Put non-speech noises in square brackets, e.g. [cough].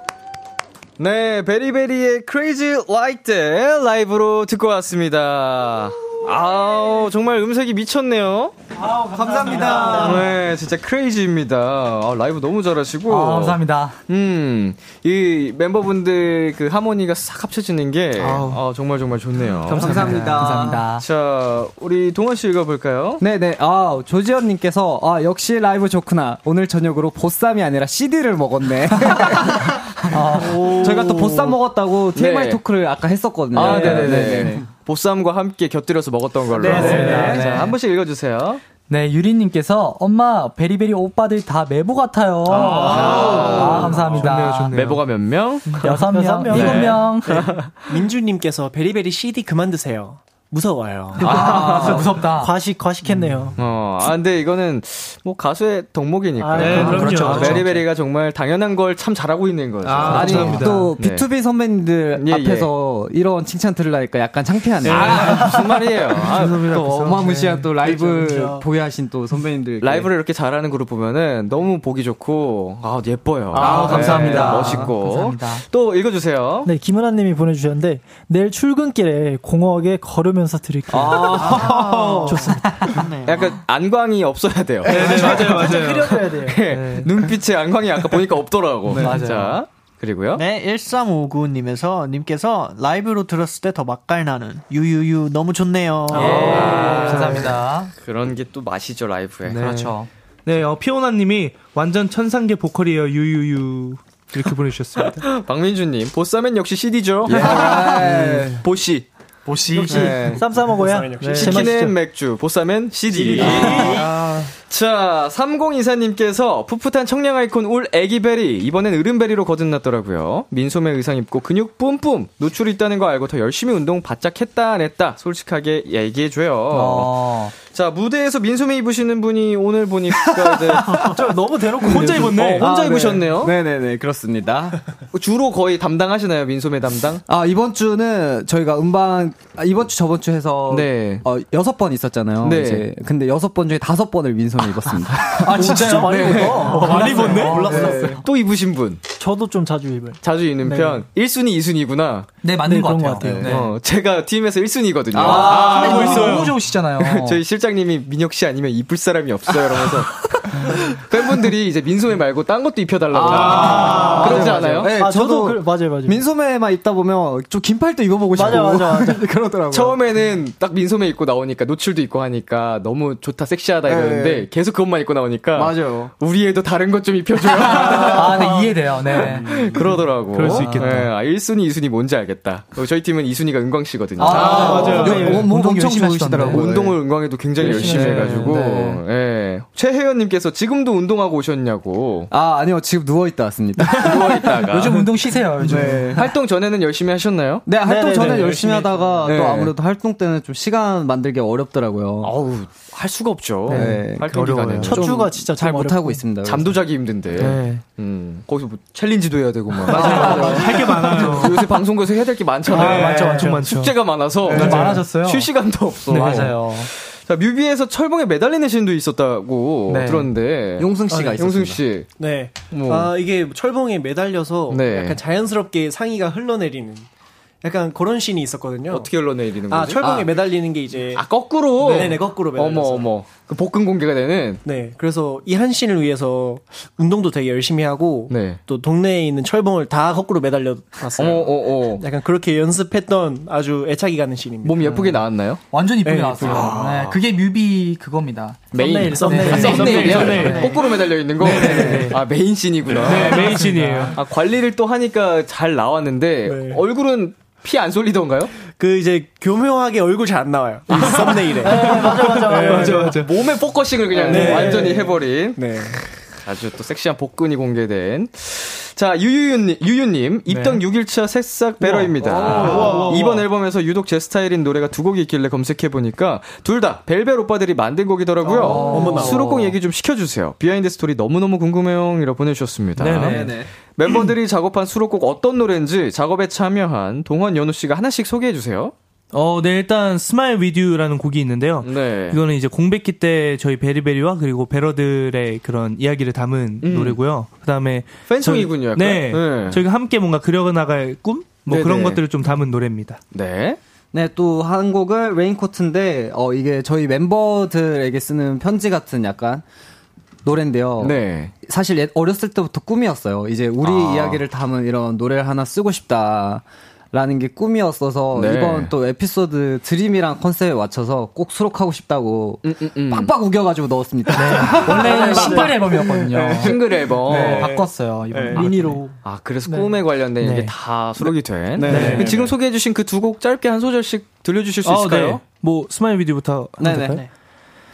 베리베리의 Crazy Like That 라이브로 듣고 왔습니다. 아우, 정말 음색이 미쳤네요. 아우, 감사합니다. 네, 진짜 크레이지입니다. 아, 라이브 너무 잘하시고. 아, 감사합니다. 음, 이 멤버분들 그 하모니가 싹 합쳐지는 게 아, 정말 정말 좋네요. 감사합니다. 감사합니다. 자, 우리 동원 씨 읽어볼까요? 네 네. 아, 조지현님께서, 아, 역시 라이브 좋구나. 오늘 저녁으로 보쌈이 아니라 CD를 먹었네. [laughs] 아, [laughs] 저희가 또 보쌈 먹었다고 TMI 네. 토크를 아까 했었거든요. 아, 네 네 네. 보쌈과 함께 곁들여서 먹었던 걸로. 네네네. 네. 자, 한 번씩 읽어주세요. 네, 유리님께서 엄마 베리베리 오빠들 다 메보 같아요. 아, 감사합니다. 좋네요, 좋네요. 메보가 몇 명? 여섯 명, 명. 일곱 네. 명. 민주님께서 베리베리 CD 그만 드세요. 무서워요. 아, 진짜 무섭다. 과식 과식했네요. 어, 아, 근데 이거는 뭐 가수의 덕목이니까. 아, 네, 그럼요. 그렇죠. 그렇죠. 베리베리가 정말 당연한 걸 참 잘하고 있는 거죠. 아, 아니, 감사합니다. 또 네. B2B 선배님들 예, 앞에서 이런 칭찬 들으려니까 약간 창피하네요. 아, 무슨 말이에요. 아, 또 어마무시한 또 라이브 그렇죠, 그렇죠. 보유하신 또 선배님들. 라이브를 이렇게 잘하는 그룹 보면은 너무 보기 좋고, 아, 예뻐요. 아, 감사합니다. 네, 멋있고. 감사합니다. 또 읽어주세요. 네, 김은아 님이 보내주셨는데 내일 출근길에 공허하게 걸 으면서 들을게요. 아, [laughs] 좋습니다. 약간 안광이 없어야 돼요. 네, 맞아요, 맞아요. 흐려져야 돼요. 네. 눈빛에 안광이 아까 보니까 없더라고. 맞아요. 자, 그리고요. 네, 1359님에서 님께서 라이브로 들었을 때 더 맛깔나는 유유유 너무 좋네요. 예, 감사합니다. 그런 게 또 맛이죠, 라이브에. 그렇죠. 네, 어, 피오나님이 완전 천상계 보컬이에요. 유유유 이렇게 보내주셨습니다. [laughs] 박민주님, 보쌈엔 역시 CD죠. [laughs] 보시. 보시. 역시 네. 쌈 싸 먹어야 치킨엔 맥주, 보쌈엔 CD. 자, 3024님께서 풋풋한 청량 아이콘 울 애기베리. 이번엔 으름베리로 거듭났더라고요. 민소매 의상 입고 근육 뿜뿜. 노출이 있다는 거 알고 더 열심히 운동 바짝 했다 안 했다. 솔직하게 얘기해줘요. 어. 자, 무대에서 민소매 입으시는 분이 오늘 보니까 [laughs] 이제 저 너무 대놓고 혼자 입었네. 혼자 아, 네. 입으셨네요. 네네네, 그렇습니다. 주로 거의 담당하시나요, 민소매 담당? 아, 이번 주는 저희가 음반, 아, 이번 주 저번 주 해서. 네. 어, 여섯 번 있었잖아요. 네. 이제. 근데 여섯 번 중에 다섯 번을 민소매 입었습니다. 아, 진짜요? 많이 입었다. 많이 입었네? 몰랐어요. 또 입으신 분. 저도 좀 자주 입어요. 자주 입는 네. 편. 1순위, 2순위구나. 네, 맞는 네, 것 같아요. 것 같아요. 네. 어, 제가 팀에서 1순위거든요. 아, 근데 있어요. 너무 좋으시잖아요. [laughs] 저희 실장님이 민혁 씨 아니면 이쁠 사람이 없어요. 이러면서 [laughs] [laughs] 팬분들이 이제 민소매 말고 딴 것도 입혀달라고. 그러지 않아요? 네, 아, 저도, 저도 그, 맞아요, 맞아요. 민소매만 입다 보면 좀 긴 팔도 입어보고 싶고. 맞아, 맞아, 맞아. [laughs] 그러더라고요. 처음에는 딱 민소매 입고 나오니까 노출도 있고 하니까 너무 좋다 섹시하다 이러는데 네. 계속 그것만 입고 나오니까 맞아요. 우리 애도 다른 것 좀 입혀줘요. [laughs] 아, 네, 이해돼요. 네. 그러더라고. 그럴 수 있겠다. 네, 아, 1순위, 2순위 뭔지 알겠다. 그리고 저희 팀은 2순위가 은광 씨거든요. 아, 맞아요. 네. 어, 뭐 운동 엄청 열심히 좋으시더라고요. 하시더라고요. 운동을 은광에도 굉장히 열심히 열심히 해가지고, 네. 예. 최혜연님께서 지금도 운동하고 오셨냐고. 아, 아니요. 지금 누워 있다 왔습니다. [laughs] 누워 있다가. 요즘 운동 쉬세요, 요즘. 네. 활동 전에는 열심히 하셨나요? 네, 활동 네네네, 전에 열심히 열심히 하다가 네. 또 아무래도 활동 때는 좀 시간 만들기 어렵더라고요. 어우, 할 수가 없죠. 네, 활동. 기간에. 첫 주가 진짜 잘좀 못하고 어렵고. 있습니다. 잠도 자기 힘든데. 네. 음, 거기서 뭐 챌린지도 해야 되고 막. 할게 많아요. [laughs] 요새 방송국에서 해야 될 게 많잖아요. 네, 많죠, 많죠, 많죠. 숙제가 많아서 네, 많아졌어요. 쉴 시간도 없어. 네, 맞아요. 자, 뮤비에서 철봉에 매달리는 신도 있었다고 네. 들었는데. 용승 씨가 아, 네. 용승 씨. 네. 뭐. 아, 이게 철봉에 매달려서 네. 약간 자연스럽게 상의가 흘러내리는 약간 그런 씬이 있었거든요. 어떻게 흘러내리는 아, 거지? 아, 철봉에 아, 매달리는 게 이제 아, 거꾸로. 네네, 네, 거꾸로 매달려서. 어머 어머. 그 복근 공개가 되는. 네. 그래서 이한 씬을 위해서 운동도 되게 열심히 하고 네. 또 동네에 있는 철봉을 다 거꾸로 매달려 봤어요. 어, 어, 어. 약간 그렇게 연습했던 아주 애착이 가는 씬입니다. 몸 예쁘게 나왔나요? 완전 이쁘게 네, 나왔어요. 아. 네, 그게 뮤비 그겁니다. 메인 썸네일 썸네일 썸네일 거꾸로 매달려 있는 거. 네. 아 메인 씬이구나. 네, 메인 씬이에요. 아 관리를 또 하니까 잘 나왔는데 네. 얼굴은 피 안 쏠리던가요? 그 이제 교묘하게 얼굴 잘 안 나와요. 썸네일에. 네, 맞아 맞아 네, 맞아 맞아. 몸에 포커싱을 그냥 네. 완전히 해버린. 네. 아주 또 섹시한 복근이 공개된. 자, 유유유님, 유유님, 입덕 네. 6일차 새싹 배러입니다. 이번 앨범에서 유독 제 스타일인 노래가 두 곡이 있길래 검색해보니까 둘 다 벨벳 오빠들이 만든 곡이더라고요. 어, 수록곡 얘기 좀 시켜주세요. 비하인드 스토리 너무너무 궁금해요. 이라 보내주셨습니다. 네네. 멤버들이 작업한 수록곡 어떤 노래인지 작업에 참여한 동원 연우 씨가 하나씩 소개해 주세요. 어, 네, 일단 스마일 위드라는 곡이 있는데요. 네. 이거는 이제 공백기 때 저희 베리베리와 그리고 베러들의 그런 이야기를 담은 음. 노래고요. 그 다음에 팬송이군요. 약간. 네, 네. 저희가 함께 뭔가 그려나갈 꿈? 뭐 네네. 그런 것들을 좀 담은 노래입니다. 네. 네, 또 한 곡을 레인코트인데 어 이게 저희 멤버들에게 쓰는 편지 같은 약간 노래인데요. 네. 사실 어렸을 때부터 꿈이었어요. 이제 우리 아. 이야기를 담은 이런 노래를 하나 쓰고 싶다. 라는 게 꿈이었어서 네. 이번 또 에피소드 드림이랑 컨셉에 맞춰서 꼭 수록하고 싶다고 음, 음, 음. 빡빡 우겨가지고 넣었습니다. 네. 원래 싱글 앨범이었거든요. 네. 싱글 앨범. 네, 바꿨어요. 이번 네. 미니로. 아 그래서 네. 꿈에 관련된 네. 게다 수록이 된. 네. 지금 소개해주신 그 두 곡 짧게 한 소절씩 들려주실 수 어, 있을까요? 뭐 스마일 비디오부터 네네.